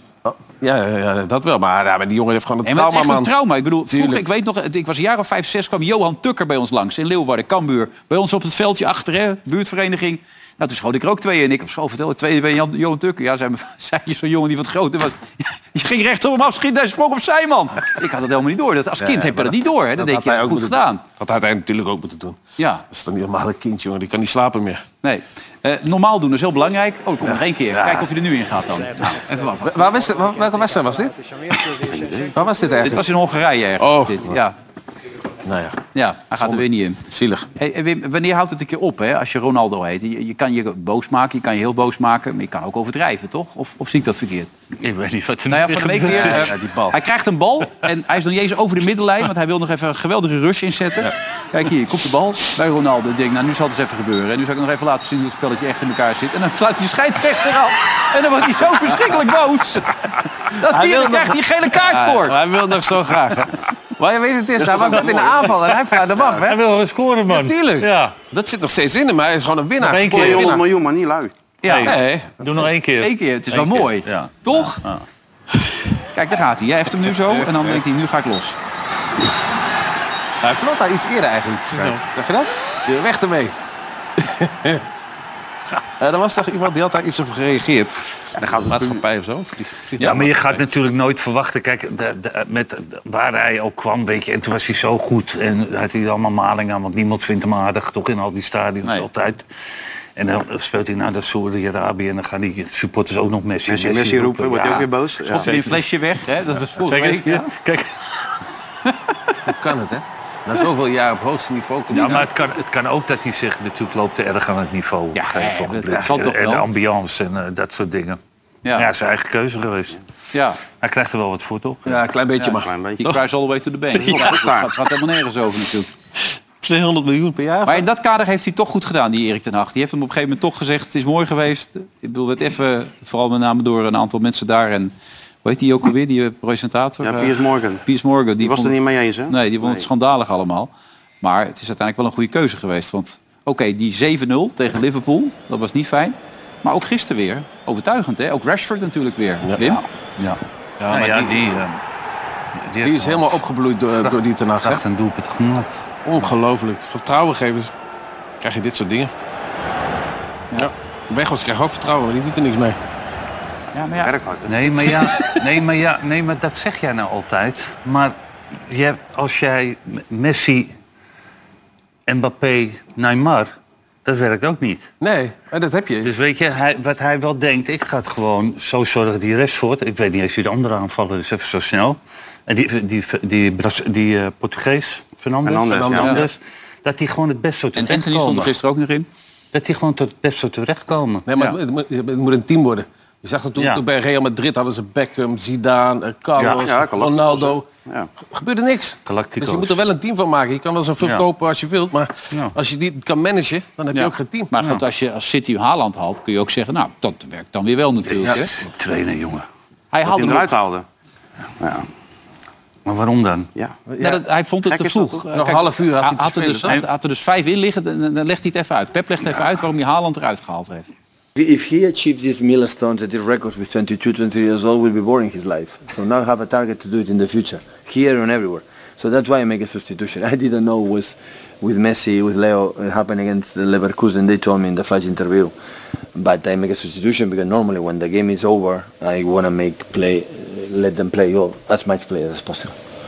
Ja, ja, ja, dat wel. Maar, ja, maar die jongen heeft gewoon Nee, een maar het is trauma, echt een man. trauma. Ik bedoel, vroeger, Tuurlijk. ik weet nog, het- ik was een jaar of vijf, zes, kwam Johan Tukker bij ons langs in Leeuwarden, Kambuur. Bij ons op het veldje achter, hè, buurtvereniging. Nou, toen schoot ik er ook twee in. Ik heb schoon verteld, twee bij Jan, Johan Tukker. Ja, zei, me- zei je zo'n jongen die wat groter was. Je ging recht op hem afschieten, hij sprong opzij, man. Ik had het helemaal niet door. Dat, als kind heb je dat niet door, hè. Dan denk had hij je, ook goed moeten- gedaan. Dat had hij natuurlijk ook moeten doen. Ja, Dat is toch niet normaal een kind, jongen. Die kan niet slapen meer. nee. Eh, normaal doen is heel belangrijk. Oh, er komt nog één keer. Kijk of je er nu in gaat dan. Nou, even wachten. Waar was dit, waar- welke wedstrijd was dit? Waar was dit Dit eigenlijk? was in Hongarije ergens. Oh. dit, ja. Nou ja. Ja, hij gaat er weer niet in. Zielig. wanneer houdt het een keer op hè, als je Ronaldo heet? Je, je kan je boos maken, je kan je heel boos maken, maar je kan ook overdrijven, toch? Of, of zie ik dat verkeerd? Ik weet niet wat er Nou ja, nu van de week gebeurt. weer. eh, Ja, die bal. Hij krijgt een bal en hij is nog niet eens over de middenlijn, want hij wil nog even een geweldige rush inzetten. Kijk hier, komt de bal bij Ronaldo. Ik denk, nou nu zal het eens even gebeuren. En nu zal ik nog even laten zien hoe het spelletje echt in elkaar zit. En dan sluit hij de scheidsrechter af. En dan wordt hij zo verschrikkelijk boos. Dat Hij hij wil hier krijgt nog- hij gele kaart voor. hij wil nog zo graag. Maar je weet het is, hij mag dat in de aanval en hij vraagt de wacht. Hij wil scoren, man. Natuurlijk. Dat zit nog steeds in hem, maar hij is gewoon een winnaar. Nog één keer. Een winnaar. 200 miljoen, maar niet lui. Ja. Nee. Doe nog één keer. Eén keer, het is Eén wel keer. mooi. Ja. Toch? Kijk, daar gaat hij. Jij heeft hem nu zo en dan denkt hij, nu ga ik los. Hij vlot daar iets eerder eigenlijk. Zeg je dat? Ja, Weg ermee. Ja, er was toch iemand die had daar iets op gereageerd. dan gaat het maatschappij of zo. Ja, maar je gaat natuurlijk nooit verwachten. Kijk, de, de- met, de- waar hij ook kwam, weet je, en toen was hij zo goed. En had hij allemaal maling aan, want niemand vindt hem aardig, toch in al die stadions altijd. En dan speelt hij naar dat Saudi-Arabië en dan gaan die supporters ook nog Messi, Messi, Messi roepen, wordt hij ook weer boos? Ja. Schopt hij een flesje weg, hè? Dat was volgens Kijk, eens, mij... kijk, Hoe kan het, hè? Na zoveel jaar op hoogste niveau... komt ja, hij maar het kan, het kan ook dat hij zich natuurlijk loopt te erg aan het niveau. ja, Ja, geeft dat- dat zal toch en de wel. ambiance en eh, dat soort dingen. Ja. Ja, zijn eigen keuze geweest. Ja, Hij krijgt er wel wat voor, toch? Ja, een klein beetje Ja. mag. Klein beetje. die kruis all the way to the bank. Ja. Ja, dat gaat, gaat helemaal nergens over natuurlijk. 200 miljoen per jaar. Maar in dat kader heeft hij toch goed gedaan, die Erik ten Hag. Die heeft hem op een gegeven moment toch gezegd, het is mooi geweest. Ik bedoel, werd even, vooral met name door een aantal mensen daar. En hoe heet die ook alweer, die eh, presentator? Ja, Eh, Piers Morgan. Piers Morgan. Die was vond- er niet mee eens, hè? Nee, die vond het schandalig allemaal. Maar het is uiteindelijk wel een goede keuze geweest. Want oké, die 7-0 tegen Liverpool, dat was niet fijn. Maar ook gisteren weer, overtuigend hè. Ook Rashford natuurlijk weer, Wim. Ja, ja, maar ja die- die, eh, die, Die is helemaal opgebloeid door, door die ten Hag, hè? Echt een doelpunt gemaakt. nou, Ongelooflijk. Vertrouwen geven ze- krijg je dit soort dingen. Ja. Weghorst krijgt ook vertrouwen, maar die doet er niks mee. Ja, maar ja, Werkt hard, hè? Nee, maar ja, nee, maar ja, nee, maar dat zeg jij nou altijd. Maar je hebt, als jij M- Messi, Mbappé, Neymar, dat werkt ook niet. Nee, maar dat heb je. Dus weet je, hij, wat hij wel denkt, ik ga het gewoon zo zorgen die rest voor. Ik weet niet eens wie de andere aanvallen, dus even zo snel. En die, die, die, Bras- die, eh, Portugees, Fernandes, Fernandes, ja. dat die gewoon het best zo en Anthony stond er terechtkomen. gisteren ook nog in. Dat die gewoon tot het best zo terechtkomen. Nee, maar Ja. het, moet, het moet een team worden. Je zag dat toen, Ja. toen bij Real Madrid hadden ze Beckham, Zidane, eh, Carlos, Ja, ja, Galacticos, Ronaldo. Ja. Gebeurde niks. Galacticos. Dus je moet er wel een team van maken. Je kan wel zoveel Ja. kopen als je wilt, maar Ja. als je die kan managen, dan heb je Ja. ook geen team. Maar goed, als je als City Haaland haalt, kun je ook zeggen... nou, dat werkt dan weer wel natuurlijk. Hè? Trainen, jongen. Hij haalde Dat hij hem hem op. eruit haalde. Ja. Maar waarom dan? ja. Nou, dat- hij vond het Gek te is dat vroeg. toch? Eh, Nog een half uur had hij te er spelen, dus, toch? had, had er dus vijf in liggen, dan, dan legt hij het even uit. Pep legt even uit waarom hij Haaland eruit gehaald heeft. If he achieved these milestones at the records with 22, 23 years old, will be boring his life. So now have a target to do it in the future, here and everywhere. So that's why I make a substitution. I didn't know was with Messi, with Leo, it happened against the Leverkusen. They told me in the flash interview. But I make a substitution because normally when the game is over, I want to make play, let them play all, as much play as possible.